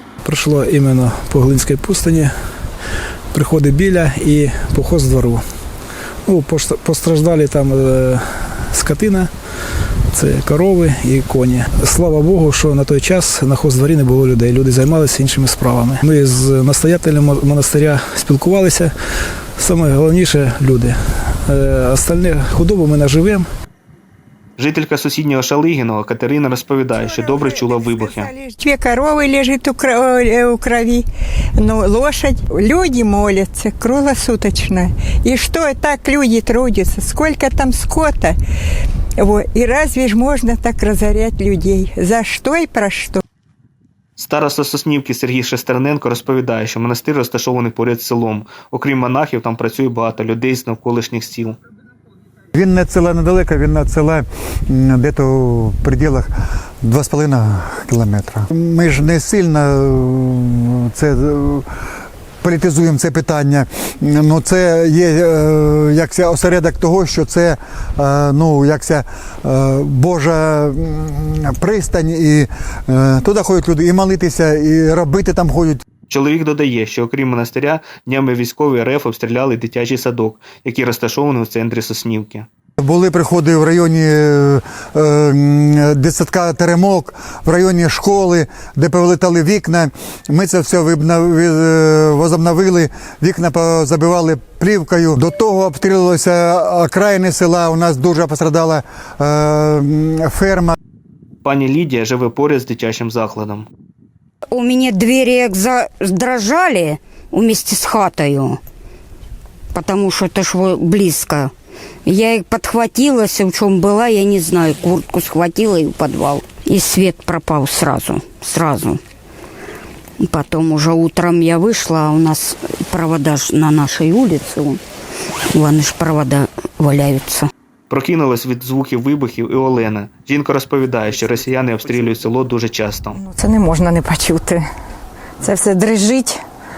Пройшло іменно по Глинській пустині, приходи біля і поход з двору. Ну, постраждали там е, скотина, це корови і коні. Слава Богу, що на той час на хоздворі не було людей. Люди займалися іншими справами. Ми з настоятелем монастиря спілкувалися. Саме головніше люди. Е, Остальне худобу ми наживемо. Жителька сусіднього Шалигіного Катерина розповідає, що добре чула вибухи. Две коровы лежит у, кро- э, у крови, ну, лошадь. Люди молятся круглосуточно. И что так люди трудятся? Сколько там скота? Вот. И разве ж можно так разорять людей? За что и про что? Староста Соснівки Сергій Шестерненко розповідає, що монастир розташований поряд з селом. Окрім монахів, там працює багато людей з навколишніх сіл. Він не села недалеко, він від села м, десь у пределах 2,5 кілометра. Ми ж не сильно це е, політизуємо це питання. Ну, це є е, якся осередок того, що це е, ну, якся е, Божа пристань, і туди ходять люди і молитися, і робити там ходять. Чоловік додає, що окрім монастиря, днями військові РФ обстріляли дитячий садок, який розташований у центрі Соснівки. Були приходи в районі е, е, Теремок, в районі школи, де повилетали вікна. Ми це все е, возобновили, вікна позабивали плівкою. До того обстрілювалися окраїни села. У нас дуже пострадала е, ферма. Пані Лідія живе поряд з дитячим закладом. У меня двери як задрожали вместе с хатою, потому что это ж близко. Я их подхватилась, в чем была, я не знаю, куртку схватила и в подвал. И свет пропал сразу, сразу. Потом уже утром я вышла, а у нас провода на нашей улице, вон, вон ж провода валяются. Прокинулась від звуків вибухів і Олена. Жінка розповідає, що росіяни обстрілюють село дуже часто. Ну, це не можна не почути. Це все дрижить,